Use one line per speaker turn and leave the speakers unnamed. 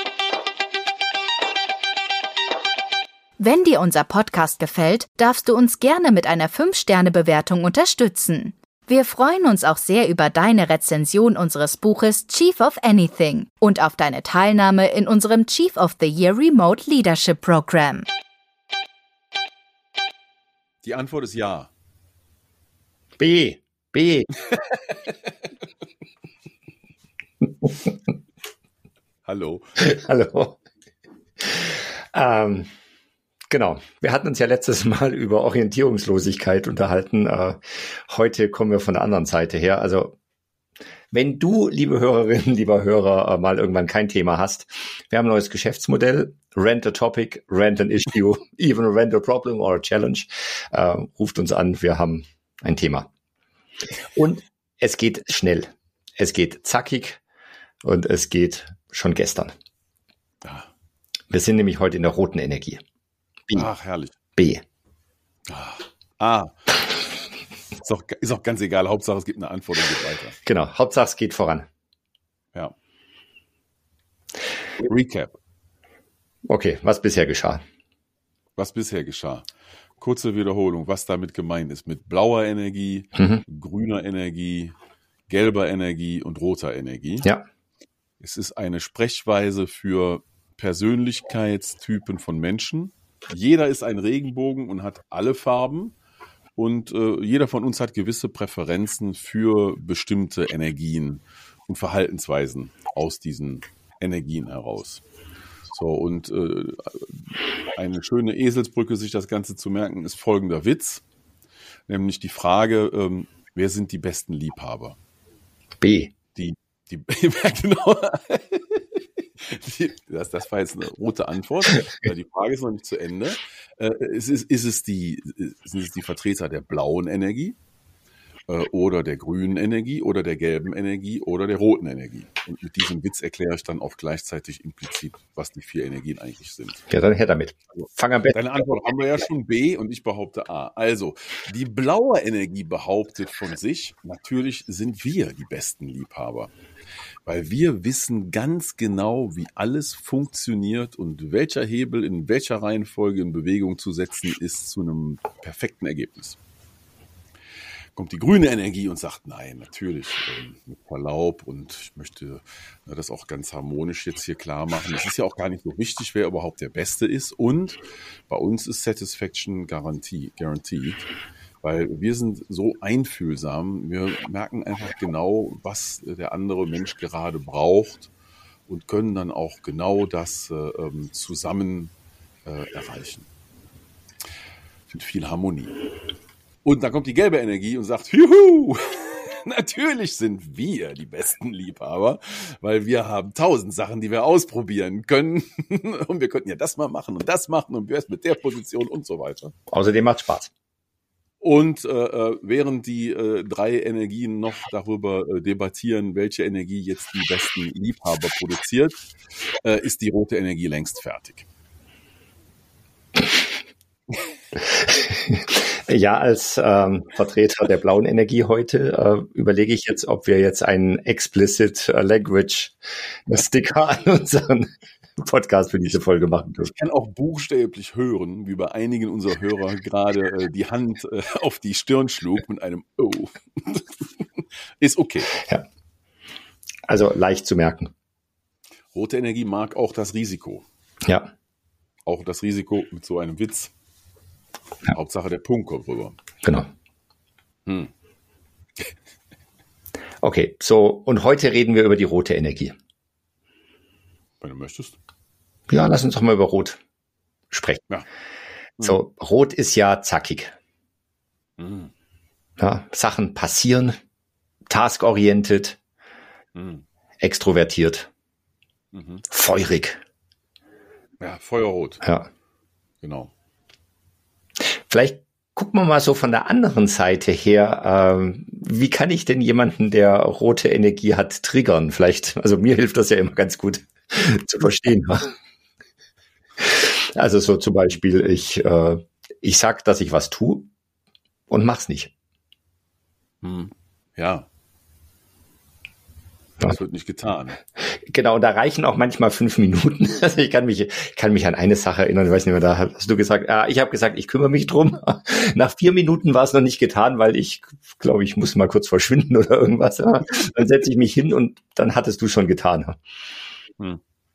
Wenn dir unser Podcast gefällt, darfst du uns gerne mit einer 5-Sterne-Bewertung unterstützen. Wir freuen uns auch sehr über deine Rezension unseres Buches Chief of Anything und auf deine Teilnahme in unserem Chief of the Year Remote Leadership Program.
Die Antwort ist ja.
B. B.
Hallo.
Hallo. Ähm, Genau. Wir hatten uns ja letztes Mal über Orientierungslosigkeit unterhalten. Äh, heute kommen wir von der anderen Seite her. Also wenn du, liebe Hörerinnen, lieber Hörer, äh, mal irgendwann kein Thema hast, wir haben ein neues Geschäftsmodell. Rent a topic, rent an issue, even rent a problem or a challenge. Äh, ruft uns an, wir haben ein Thema. Und es geht schnell. Es geht zackig und es geht schon gestern. Wir sind nämlich heute in der roten Energie.
B. Ach, herrlich.
B.
Ah. ah. Ist auch, ist auch ganz egal. Hauptsache, es gibt eine Antwort und geht weiter.
Genau. Hauptsache, es geht voran.
Ja. Recap.
Okay. Was bisher geschah?
Was bisher geschah. Kurze Wiederholung, was damit gemeint ist. Mit blauer Energie, mhm. grüner Energie, gelber Energie und roter Energie.
Ja.
Es ist eine Sprechweise für Persönlichkeitstypen von Menschen jeder ist ein Regenbogen und hat alle Farben. Und äh, jeder von uns hat gewisse Präferenzen für bestimmte Energien und Verhaltensweisen aus diesen Energien heraus. So, und äh, eine schöne Eselsbrücke, sich das Ganze zu merken, ist folgender Witz. Nämlich die Frage, ähm, wer sind die besten Liebhaber?
B.
Die, die, ja, das, das war jetzt eine rote Antwort. Die Frage ist noch nicht zu Ende. Äh, ist, ist, ist es die, sind es die Vertreter der blauen Energie? Äh, oder der grünen Energie oder der gelben Energie oder der roten Energie. Und mit diesem Witz erkläre ich dann auch gleichzeitig implizit, was die vier Energien eigentlich sind.
Ja, dann her damit.
Also, Fang am besten. Deine Antwort haben wir ja schon B und ich behaupte A. Also, die blaue Energie behauptet von sich, natürlich sind wir die besten Liebhaber. Weil wir wissen ganz genau, wie alles funktioniert und welcher Hebel in welcher Reihenfolge in Bewegung zu setzen ist zu einem perfekten Ergebnis. Kommt die grüne Energie und sagt, nein, natürlich, ähm, mit Verlaub und ich möchte na, das auch ganz harmonisch jetzt hier klar machen. Es ist ja auch gar nicht so wichtig, wer überhaupt der Beste ist. Und bei uns ist Satisfaction Garantie, guaranteed, weil wir sind so einfühlsam, wir merken einfach genau, was der andere Mensch gerade braucht und können dann auch genau das äh, ähm, zusammen äh, erreichen. Mit viel Harmonie. Und dann kommt die gelbe Energie und sagt, juhu, natürlich sind wir die besten Liebhaber, weil wir haben tausend Sachen, die wir ausprobieren können. Und wir könnten ja das mal machen und das machen und wer ist mit der Position und so weiter.
Außerdem macht Spaß.
Und äh, äh, während die äh, drei Energien noch darüber äh, debattieren, welche Energie jetzt die besten Liebhaber produziert, äh, ist die rote Energie längst fertig.
Ja, als ähm, Vertreter der blauen Energie heute äh, überlege ich jetzt, ob wir jetzt einen explicit äh, Language Sticker an unseren Podcast für diese Folge machen
dürfen. Ich kann auch buchstäblich hören, wie bei einigen unserer Hörer gerade äh, die Hand äh, auf die Stirn schlug mit einem Oh. Ist okay.
Ja. Also leicht zu merken.
Rote Energie mag auch das Risiko.
Ja.
Auch das Risiko mit so einem Witz ja. Hauptsache der Punkt kommt rüber.
Genau. Hm. Okay, so, und heute reden wir über die rote Energie.
Wenn du möchtest.
Ja, lass uns doch mal über Rot sprechen. Ja. So, Rot ist ja zackig. Hm. Ja, Sachen passieren, taskorientiert, hm. extrovertiert, mhm. feurig.
Ja, Feuerrot.
Ja.
Genau.
Vielleicht gucken wir mal so von der anderen Seite her. Ähm, wie kann ich denn jemanden, der rote Energie hat, triggern? Vielleicht, also mir hilft das ja immer ganz gut zu verstehen. Also so zum Beispiel, ich, äh, ich sag, dass ich was tue und mach's nicht.
Hm. Ja. Das wird nicht getan.
Genau, da reichen auch manchmal fünf Minuten. Also ich kann mich, kann mich an eine Sache erinnern, ich weiß nicht mehr, da hast du gesagt, ah, ich habe gesagt, ich kümmere mich drum. Nach vier Minuten war es noch nicht getan, weil ich glaube, ich muss mal kurz verschwinden oder irgendwas. Dann setze ich mich hin und dann hattest du schon getan.
Hm.